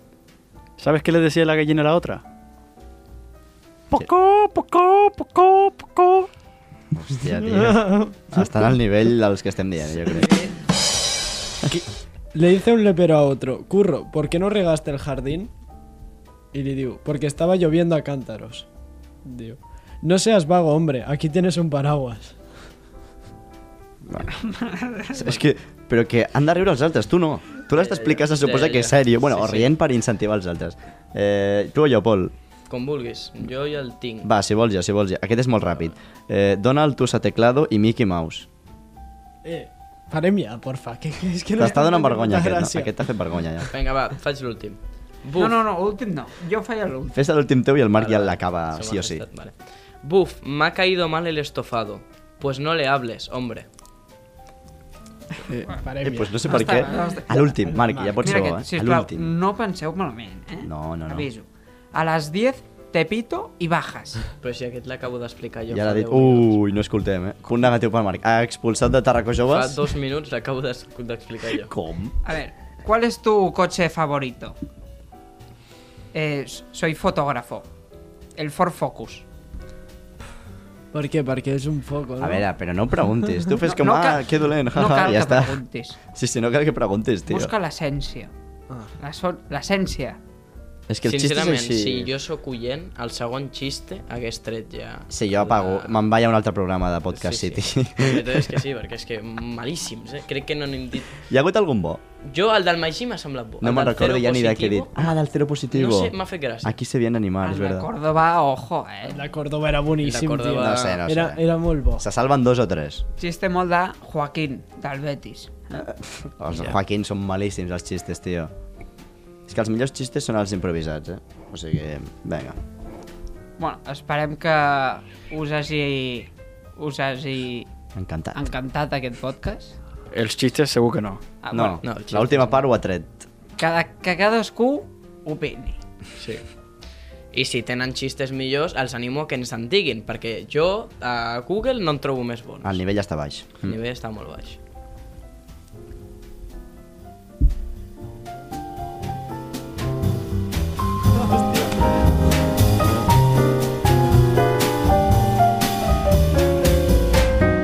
¿Sabes qué le decía la gallina a la otra? Pocó, pocó, pocó, pocó. Hòstia, tio. Estan al nivell dels que estem dient, jo crec. Le dice un lepero a otro, Curro, ¿por qué no regaste el jardín? Y le digo, porque estaba lloviendo a cántaros. Digo, no seas vago, hombre, aquí tienes un paraguas. És que, però que han de riure els altres, tu no. Tu l'has d'explicar, se suposa que és sèrio. Bueno, o rient per incentivar els altres. Eh, tu o jo, Pol? Com vulguis, jo ja el tinc. Va, si vols ja, si vols ja. Aquest és molt ràpid. Eh, Donald, Tusa Teclado i Mickey Mouse. Eh, farem ja, porfa, que, que és que no... T'està donant no té vergonya molta aquest, no? gràcia. Aquest t'ha fet vergonya ja. Vinga, va, faig l'últim. Buf. No, no, no, últim no. Jo feia l'últim. Fes l'últim teu i el Marc ja l'acaba, Se me sí o ha sí. gestat, Vale. Buf, me ha caído mal el estofado. Pues no le hables, hombre. Eh, Farem ja. pues no sé Ja per està, què. ja està. A l'últim, Marc, ja pots Mira, ser bo, aquest, eh? A sisplau, l'últim. no penseu malament, eh? No, no, no. Aviso. A les 10 te pito i bajas. Però si aquest l'acabo d'explicar jo Ja l'ha fa dit... 10 minuts. Ui, no escoltem, eh? Punt negatiu pel Marc. Ha expulsat de Tarraco Fa Joves? dos minuts l'acabo d'es- d'explicar jo. Com? A ver, ¿cuál es tu coche favorito? Eh, soy fotógrafo. El Ford Focus. Per què? Perquè és un foco, no? A veure, però no preguntis. Tu fes com, no ah, cal- que dolent, No jaja, cal ja que està. preguntis. Sí, sí, no cal que preguntis, tio. Busca l'essència. Ah. La so- L'essència. És que el xiste és Sincerament, així. si jo sóc oient, el segon xiste hagués tret ja... Sí, jo apago. Me'n vaig a un altre programa de Podcast Ah. sí, City. Sí. La veritat és que sí, perquè és que malíssims, eh? Crec que no n'hem dit... Hi ha hagut algun bo? Jo, el del Magí m'ha semblat bo. No El me'n del recordo Cero ja ni de què he Positivo, dit. Ah, del cero positivo. No sé, m'ha fet gràcia. Ah, Aquí se vienen animals, El és de Ah, verdad. Córdoba, ojo, eh? La Córdoba era boníssim, La Córdoba- tio. No sé, no sé. Era, era molt bo. Se salven dos o tres. Xiste molt de Joaquín, del Betis. Els yeah. Joaquín són malíssims, els xistes, tio. És que els millors xistes són els improvisats, eh? O sigui, vinga. Bueno, esperem que us hagi, us hagi Encantat. encantat aquest podcast. Els xistes segur que no. Ah, No, no, no el xiste l'última part ho ha tret. Cada, que cadascú opini. Sí. I si tenen xistes millors, els animo a que ens en diguin, perquè jo a Google no en trobo més bons. El nivell està baix. El nivell està molt baix.